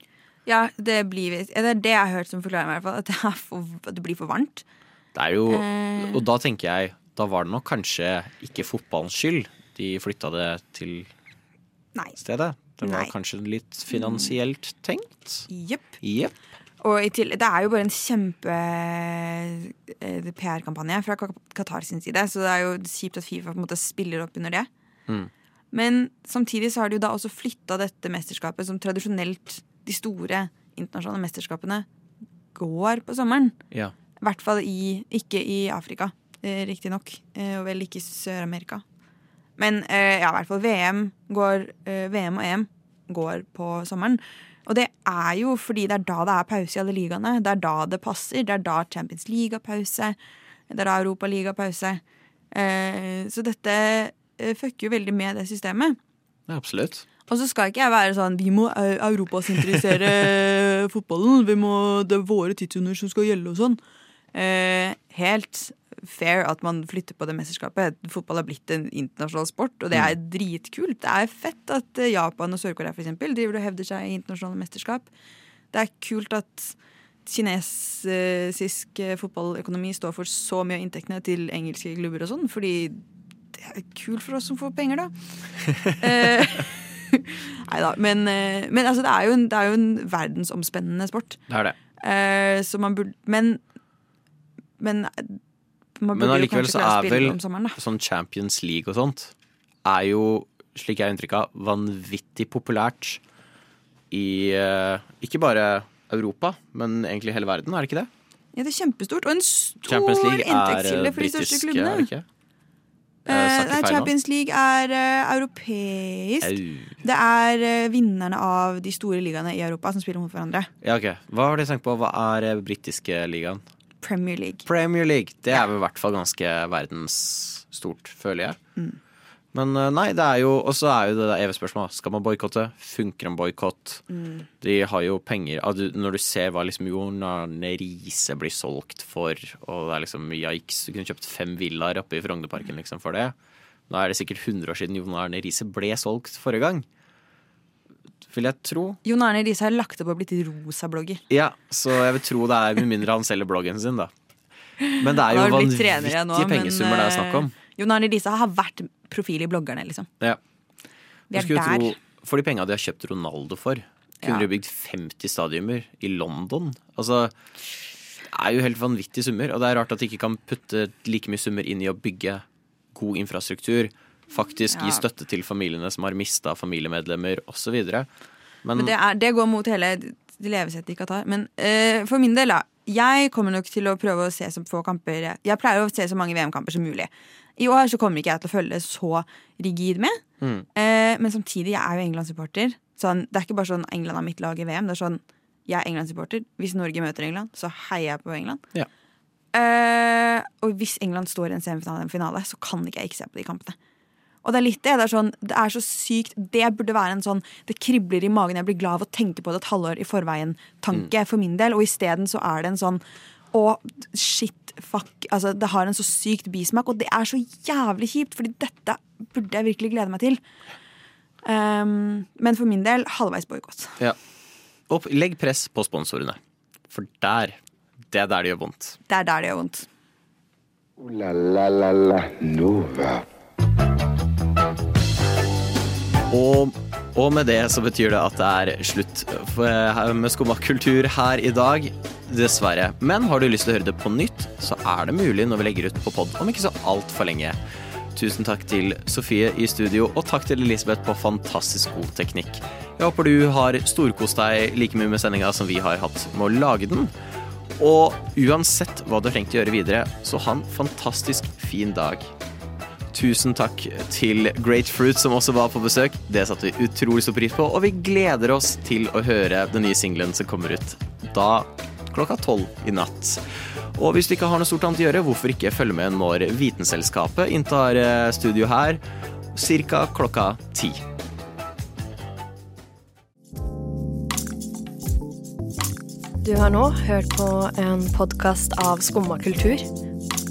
Ja, det, blir, det er det jeg har hørt som forklarer meg, i hvert fall. At det, er for, at det blir for varmt. Det er jo, Eh. Og da tenker jeg, da var det nok kanskje ikke fotballens skyld de flytta det til Nei. stedet. Det var Nei. kanskje litt finansielt tenkt. Jepp. Yep. Og i tillegg, det er jo bare en kjempe eh, PR-kampanje fra Qatar sin side, så det er jo kjipt at Fifa på en måte spiller opp under det. Mm. Men samtidig så har de jo da også flytta dette mesterskapet, som tradisjonelt de store internasjonale mesterskapene går på sommeren. Ja. I hvert fall i, ikke i Afrika, eh, riktignok. Eh, og vel ikke i Sør-Amerika. Men eh, ja, i hvert fall VM, går, VM og EM går på sommeren. Og det er jo fordi det er da det er pause i alle ligaene. Det er da det passer. Det er da Champions League har pause. Det er da Europaliga har pause. Eh, så dette fucker jo veldig med det systemet. Ja, absolutt. Og så skal ikke jeg være sånn Vi må europasentrisere fotballen. Vi må, det er våre tidshunder som skal gjelde og sånn. Eh, helt fair at man flytter på det mesterskapet. Fotball har blitt en internasjonal sport, og det er dritkult. Det er fett at eh, Japan og Sør-Korea for eksempel, driver og hevder seg i internasjonale mesterskap. Det er kult at kinesisk eh, fotballøkonomi står for så mye av inntektene til engelske klubber og sånn, fordi kult for oss som får penger, da. Eh, Nei da. Men, eh, men altså, det, er jo en, det er jo en verdensomspennende sport. Det er det. Eh, så man burde Men Men man Men burde jo allikevel så er vel sånn Champions League og sånt er jo, slik jeg har inntrykk av, vanvittig populært i ikke bare Europa, men egentlig hele verden, er det ikke det? Ja, det er kjempestort. Og en stor Champions League inntektskilde for de største klubbene. er det ikke? Eh, Eh, sa ikke nei. Champions League er uh, europeisk. Au. Det er uh, vinnerne av de store ligaene i Europa som spiller mot hverandre. Ja, ok. Hva har du tenkt på? Hva er uh, britiske ligaen? Premier League. Premier League. Det er vel i hvert fall ganske verdensstort, føler jeg. Mm. Men eh, nei, det er jo Og så er jo det der evige spørsmålet. Skal man boikotte? Funker en boikott? Mm. De har jo penger Når du ser hva liksom Jon Arne Riise blir solgt for, og det er liksom yikes, du kunne kjøpt fem villaer oppe i Frognerparken liksom for det. Nå er det sikkert 100 år siden Jon Arne Riise ble solgt forrige gang. Vil jeg tro. Jon Arne Riise har lagt opp og blitt rosa-blogger. Ja, så jeg vil tro det er med mindre han selger bloggen sin, da. Men det er jo vanvittige men, pengesummer det er snakk om. eh, Jon Arne Riise har vært profil i bloggerne, liksom. Ja. Vi er der. tro, for de penga de har kjøpt Ronaldo for, kunne Ja. de bygd 50 stadiumer i London. Altså, det er jo helt vanvittige summer, og det er rart at de ikke kan putte like mye summer inn i å bygge god infrastruktur. Faktisk Ja. gi støtte til familiene som har mista familiemedlemmer, osv. Men, Men det, er, det går mot hele levesettet i Qatar. Men eh, for min del, da. Jeg kommer nok til å prøve å se så få kamper Jeg pleier å se så mange VM-kamper som mulig. I år så kommer ikke jeg til å følge så rigid med. Mm. Eh, men samtidig, jeg er jo England-supporter. Sånn, det er ikke bare sånn England er mitt lag i VM. Det er sånn, Jeg er England-supporter. Hvis Norge møter England, så heier jeg på England. Ja. Eh, og hvis England står i en semifinale, en finale, så kan ikke jeg ikke se på de kampene. Og det er litt det. Det er, sånn, det er så sykt Det burde være en sånn Det kribler i magen, jeg blir glad av å tenke på det et halvår i forveien-tanke for min del. Og isteden så er det en sånn Å, shit, fuck. Altså, det har en så sykt bismak, og det er så jævlig kjipt, Fordi dette burde jeg virkelig glede meg til. Um, men for min del halvveis boikott. ja. Og legg press på sponsorene, for der det er der det gjør vondt. Det er der det gjør vondt. Ooh la la la la Nova. Og, og med det så betyr det at det er slutt for- med Skumma kultur her i dag. Dessverre. Men har du lyst til å høre det på nytt, så er det mulig når vi legger ut på pod om ikke så altfor lenge. Tusen takk til Sofie i studio, og takk til Elisabeth på fantastisk god teknikk. Jeg håper du har storkost deg like mye med sendinga som vi har hatt med å lage den. Og uansett hva du har tenkt å gjøre videre, så ha en fantastisk fin dag. Tusen takk til Great Fruit som også var på besøk. Det satte vi utrolig stor pris på, og vi gleder oss til å høre den nye singelen som kommer ut da klokka tolv i natt. Og hvis du ikke har noe stort annet å gjøre, hvorfor ikke følge med når Vitenselskapet inntar eh, studio her ca. klokka ti. Du har nå hørt på en podkast av Skumma kultur.